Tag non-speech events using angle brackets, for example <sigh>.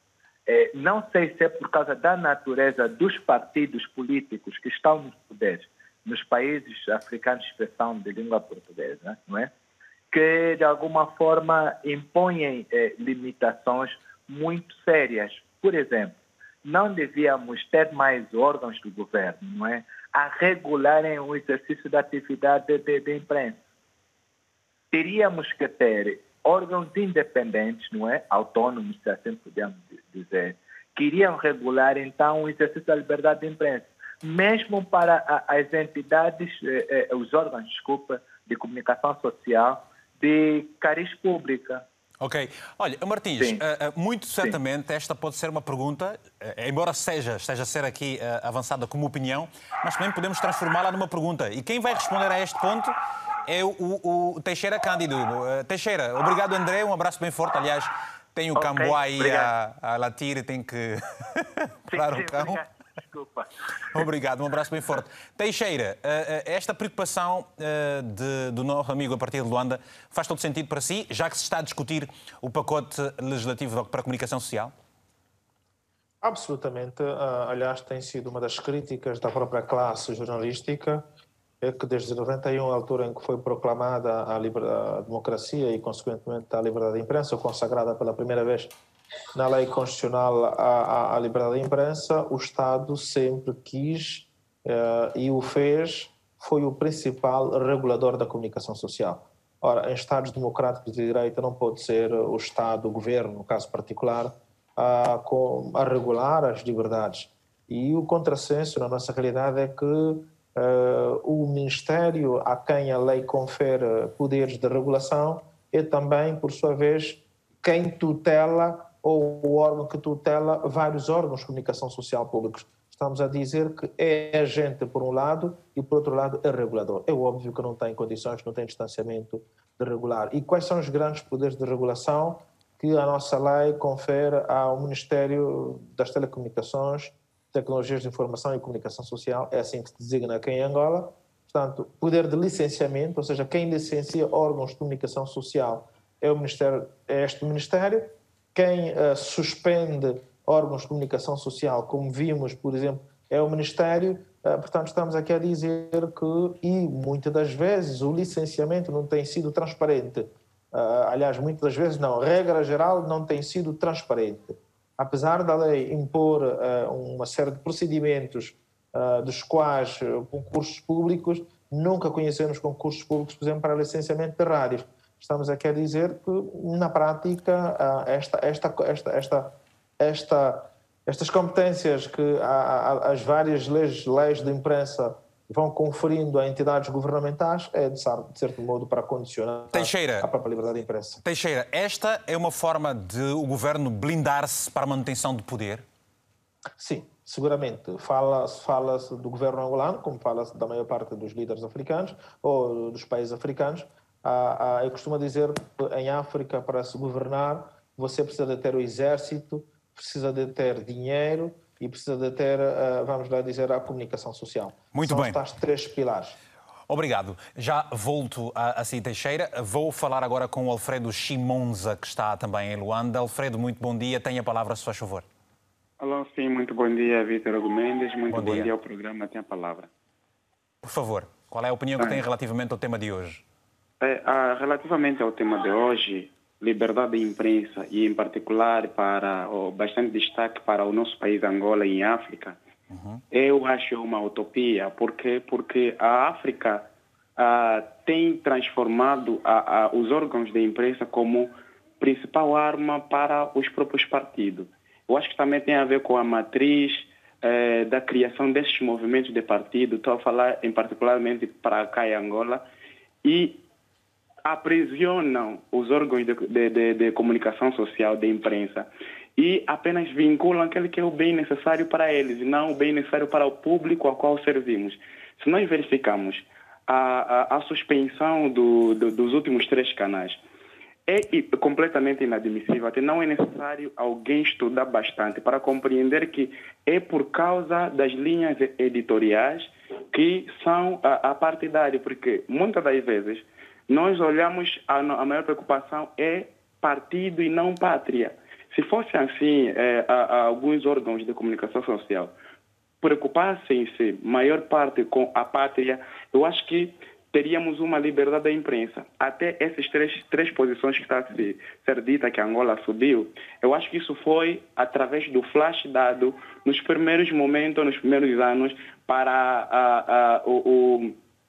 Eh, não sei se é por causa da natureza dos partidos políticos que estão nos poderes nos países africanos de expressão de língua portuguesa, não é? Que, de alguma forma, impõem eh, limitações muito sérias. Por exemplo, não devíamos ter mais órgãos do governo, não é? A regularem o exercício da atividade de, de imprensa. Teríamos que ter órgãos independentes, não é? Autônomos, se assim podemos dizer, que iriam regular, então, o exercício da liberdade de imprensa. Mesmo para as entidades, eh, eh, os órgãos, desculpa, de comunicação social, de cariz pública. Ok. Olha, Martins, uh, uh, muito certamente Sim. esta pode ser uma pergunta, uh, embora seja, esteja a ser aqui avançada como opinião, mas também podemos transformá-la numa pergunta. E quem vai responder a este ponto é o, o, o Teixeira Cândido. Teixeira, obrigado André, um abraço bem forte. Aliás, tem o okay, aí a, a, latir e tem que <laughs> parar o cão. Obrigado. Desculpa. Obrigado, um abraço bem forte. Teixeira, eh, eh, esta preocupação eh, de, do nosso amigo a partir de Luanda faz todo sentido para si, já que se está a discutir o pacote legislativo para a comunicação social? Absolutamente. Aliás, tem sido uma das críticas da própria classe jornalística, é que desde 91, a altura em que foi proclamada a, a democracia e, consequentemente, a liberdade de imprensa, consagrada pela primeira vez na lei constitucional à, liberdade de imprensa, o Estado sempre quis uh, e o fez, foi o principal regulador da comunicação social. Ora, em Estados democráticos de direita não pode ser o Estado, o governo, no caso particular, a, a regular as liberdades. E o contrassenso, na nossa realidade, é que uh, o Ministério a quem a lei confere poderes de regulação é também, por sua vez, quem tutela ou o órgão que tutela vários órgãos de comunicação social públicos. Estamos a dizer que é agente por um lado e por outro lado é regulador. É óbvio que não tem condições, não tem distanciamento de regular. E quais são os grandes poderes de regulação que a nossa lei confere ao Ministério das Telecomunicações, Tecnologias de Informação e Comunicação Social, é assim que se designa aqui em Angola. Portanto, poder de licenciamento, ou seja, quem licencia órgãos de comunicação social é, o ministério, é este Ministério. Quem uh, suspende órgãos de comunicação social, como vimos, por exemplo, é o Ministério. Uh, portanto, estamos aqui a dizer que, e muitas das vezes, o licenciamento não tem sido transparente. Uh, aliás, muitas das vezes não. Regra geral, não tem sido transparente. Apesar da lei impor uma série de procedimentos dos quais concursos públicos, nunca conhecemos concursos públicos, por exemplo, para licenciamento de rádios estamos aqui a dizer que, na prática, esta, esta, esta, esta, esta, estas competências que as várias leis, leis de imprensa vão conferindo a entidades governamentais é, de certo modo, para condicionar Teixeira, a própria liberdade de imprensa. Teixeira, esta é uma forma de o governo blindar-se para a manutenção do poder? Sim, seguramente. Fala-se fala do governo angolano, como fala-se da maior parte dos líderes africanos ou dos países africanos, ah, ah, eu costumo dizer que em África, para se governar, você precisa de ter o exército, precisa de ter dinheiro e precisa de ter, ah, vamos lá dizer, a comunicação social. Muito São bem. São estes três pilares. Obrigado. Já volto a, a Cid Teixeira. Vou falar agora com o Alfredo Chimonza, que está também em Luanda. Alfredo, muito bom dia. Tenha a palavra, se faz favor. Alô, sim, muito bom dia, Vítor Mendes. Muito bom, bom dia. dia. ao programa. Tem a palavra. Por favor, qual é a opinião que tem relativamente ao tema de hoje? É, ah, relativamente ao tema de hoje, liberdade de imprensa e em particular para oh, bastante destaque para o nosso país Angola e em África, uhum. eu acho uma utopia porque porque a África ah, tem transformado a, a, os órgãos de imprensa como principal arma para os próprios partidos. Eu acho que também tem a ver com a matriz eh, da criação desses movimentos de partido. Estou a falar em particularmente para cá em Angola e aprisionam os órgãos de, de, de, de, comunicação social, de imprensa, e apenas vinculam aquele que é o bem necessário para eles, e não o bem necessário para o público ao qual servimos. Se nós verificamos a, a, a suspensão do, do, dos últimos três canais, é completamente inadmissível. Até não é necessário alguém estudar bastante para compreender que é por causa das linhas editoriais que são a, a partidária, porque muitas das vezes nós olhamos, a, a maior preocupação é partido e não pátria. Se fosse assim, é, a, a alguns órgãos de comunicação social preocupassem-se maior parte com a pátria, eu acho que teríamos uma liberdade da imprensa. Até essas três, três posições que está a ser, ser dita que Angola subiu, eu acho que isso foi através do flash dado nos primeiros momentos, nos primeiros anos, para a, a, o, o,